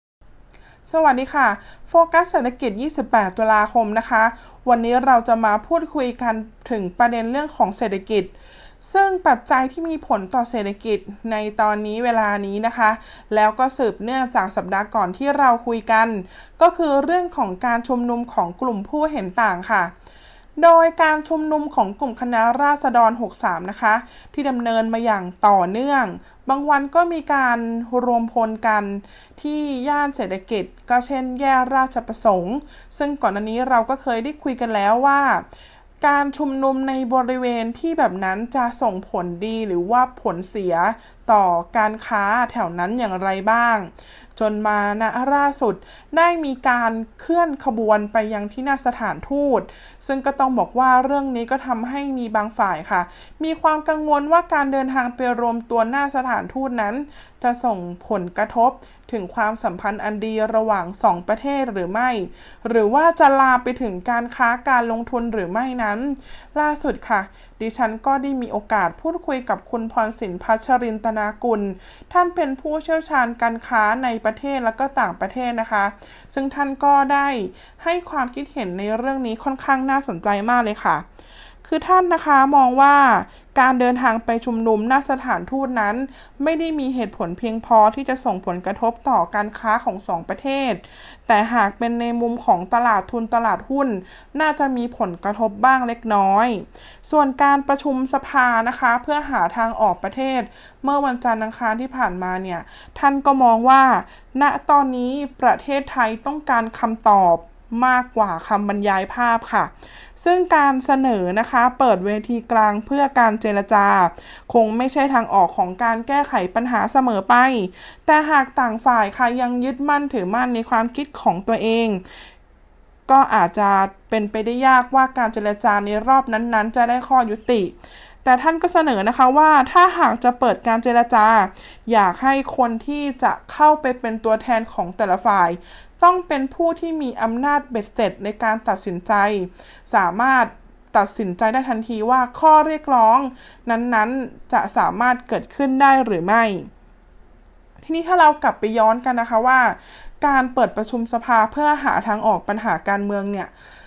สวัสดีค่ะ โฟกัสเศรษฐกิจ 28 ตุลาคมนะคะ วันนี้เราจะมาพูดคุยกันถึงประเด็นเรื่องของเศรษฐกิจ ซึ่งปัจจัยที่มีผลต่อเศรษฐกิจในตอนนี้เวลานี้นะคะ แล้วก็สืบเนื่องจากสัปดาห์ก่อนที่เราคุยกัน ก็คือเรื่องของการชุมนุมของกลุ่มผู้เห็นต่างค่ะ โดยการชุมนุมของกลุ่มคณะราษฎร 63 นะคะ ที่ดำเนินมาอย่างต่อเนื่อง บางวันก็มีการรวมพลกันที่ย่านเศรษฐกิจ ก็เช่นแยกราชประสงค์ ซึ่งก่อนหน้านี้เราก็เคยได้คุยกันแล้วว่า การชุมนุมในบริเวณที่แบบนั้นจะส่งผลดีหรือว่าผลเสีย ต่อการค้าแถวนั้นอย่างไรบ้าง จนมาณล่าสุดได้มีการเคลื่อนขบวนไปยังที่หน้าสถานทูต ซึ่งก็ต้องบอกว่าเรื่องนี้ก็ทำให้มีบางฝ่ายค่ะ มีความกังวลว่าการเดินทางไปรวมตัวหน้าสถานทูตนั้น จะส่งผลกระทบถึงความสัมพันธ์อันดีระหว่างสองประเทศหรือไม่ หรือว่าจะลาไปถึงการค้าการลงทุนหรือไม่นั้น ล่าสุดค่ะ ดิฉันก็ได้มีโอกาสพูดคุยกับคุณพรสินพัชรินตนนากุล ท่านเป็นผู้เชี่ยวชาญการค้าในประเทศและก็ต่างประเทศนะคะ ซึ่งท่านก็ได้ให้ความคิดเห็นในเรื่องนี้ค่อนข้างน่าสนใจมากเลยค่ะ คือท่านนะคะมองว่าการเดินทางไปชุมนุมหน้าสถานทูตนั้น ไม่ได้มีเหตุผลเพียงพอที่จะส่งผลกระทบต่อการค้าของสองประเทศ แต่หากเป็นในมุมของตลาดทุนตลาดหุ้น น่าจะมีผลกระทบบ้างเล็กน้อย ส่วนการประชุมสภานะคะ เพื่อหาทางออกประเทศ เมื่อวันจันทร์อังคารที่ผ่านมาเนี่ย ท่านก็มองว่า ณตอนนี้ประเทศไทยต้องการคำตอบ มากกว่าคำบรรยายภาพค่ะ ซึ่งการเสนอนะคะเปิดเวทีกลางเพื่อการเจรจา คงไม่ใช่ทางออกของการแก้ไขปัญหาเสมอไป แต่หากต่างฝ่ายค่ะยังยึดมั่นถือมั่นในความคิดของตัวเอง ก็อาจจะเป็นไปได้ยากว่าการเจรจาในรอบนั้นๆ จะได้ข้อยุติ แต่ท่านก็เสนอนะคะว่าถ้าหากจะเปิดการเจรจา อยากให้คนที่จะเข้าไปเป็นตัวแทนของแต่ละฝ่าย ต้องเป็นผู้ที่มีอำนาจเบ็ดเสร็จในการตัดสินใจ สามารถตัดสินใจได้ทันทีว่าข้อเรียกร้อง นั้นๆจะสามารถเกิดขึ้นได้หรือไม่ ทีนี้ถ้าเรากลับไปย้อนกันนะคะว่า การเปิดประชุมสภาเพื่อหาทางออกปัญหาการเมืองเนี่ย